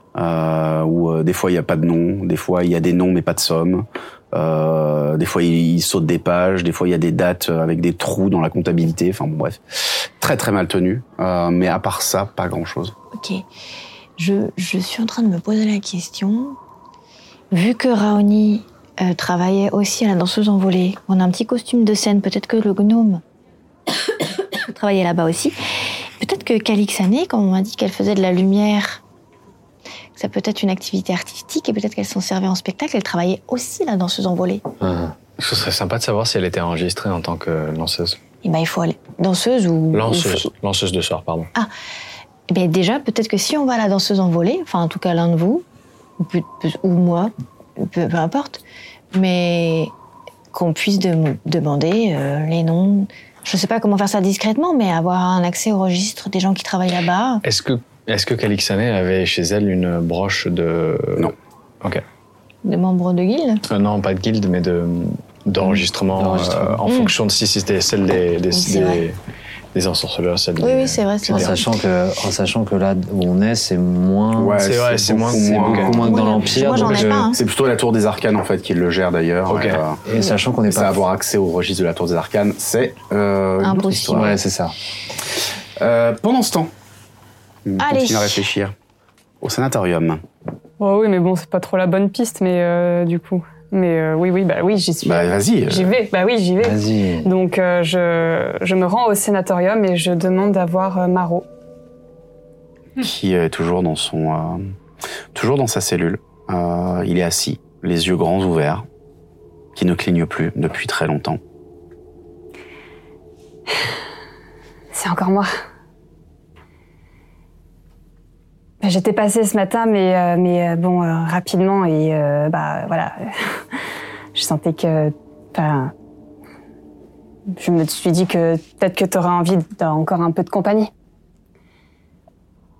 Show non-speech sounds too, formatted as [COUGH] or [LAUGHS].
euh, où euh, des fois il n'y a pas de nom, des fois il y a des noms mais pas de somme. Euh, des fois, il, il saute des pages. Des fois, il y a des dates euh, avec des trous dans la comptabilité. Enfin, bon, bref, très très mal tenu. Euh, mais à part ça, pas grand chose. Ok. Je, je suis en train de me poser la question. Vu que Raoni euh, travaillait aussi à la danseuse envolée, on a un petit costume de scène, peut-être que le gnome [COUGHS] travaillait là-bas aussi. Peut-être que Calixane, quand on m'a dit qu'elle faisait de la lumière, que ça peut être une activité artistique et peut-être qu'elle s'en servait en spectacle, elle travaillait aussi la danseuse envolée. Ce serait sympa de savoir si elle était enregistrée en tant que lanceuse. Et ben il faut aller. Danseuse ou. Lanceuse, ou- lanceuse de sort, pardon. Eh ben, déjà, peut-être que si on va à la danseuse envolée, enfin en tout cas l'un de vous, ou, peut- peut- ou moi, peu, peu importe, mais qu'on puisse de- demander euh, les noms. Je sais pas comment faire ça discrètement, mais avoir un accès au registre des gens qui travaillent là-bas. Est-ce que, est-ce que Calixane avait chez elle une broche de. Non. Ok. Des membres de guilde Euh, non, pas de guilde, mais de, d'enregistrement euh, en Mm. fonction de si c'était celle des, des, c'est des, des ensorceleurs, celle Oui, des- oui, c'est vrai, c'est En vrai. sachant, que, en sachant que là où on est, c'est moins. Ouais, c'est vrai, c'est moins- c'est beaucoup moins- moins que dans Ouais, l'Empire. moi, j'en donc, ai pas, hein. C'est plutôt la tour des arcanes en fait qui le gère d'ailleurs. Ok. Et, euh, euh, Et sachant qu'on et n'est ça, pas. avoir accès au registre de la tour des arcanes, c'est euh, une autre Impossible. histoire. Ouais, c'est ça. Euh, pendant ce temps, on Allez. continue à réfléchir au sanatorium. Oh oui, mais bon, c'est pas trop la bonne piste, mais euh, du coup. Mais euh, oui, oui, bah oui, j'y suis. Bah vas-y. euh, j'y vais, bah oui, j'y vais. Vas-y. Donc euh, je, je me rends au sénatorium et je demande à voir euh, Maro. qui est toujours dans son, euh, toujours dans sa cellule. Euh, il est assis, les yeux grands ouverts, qui ne cligne plus depuis très longtemps. C'est encore moi. Bah, J'étais passée ce matin, mais, euh, mais euh, bon, euh, rapidement, et euh, bah voilà. [LAUGHS] je sentais que. Enfin. Je me suis dit que peut-être que t'aurais envie d'encore un peu de compagnie. [LAUGHS]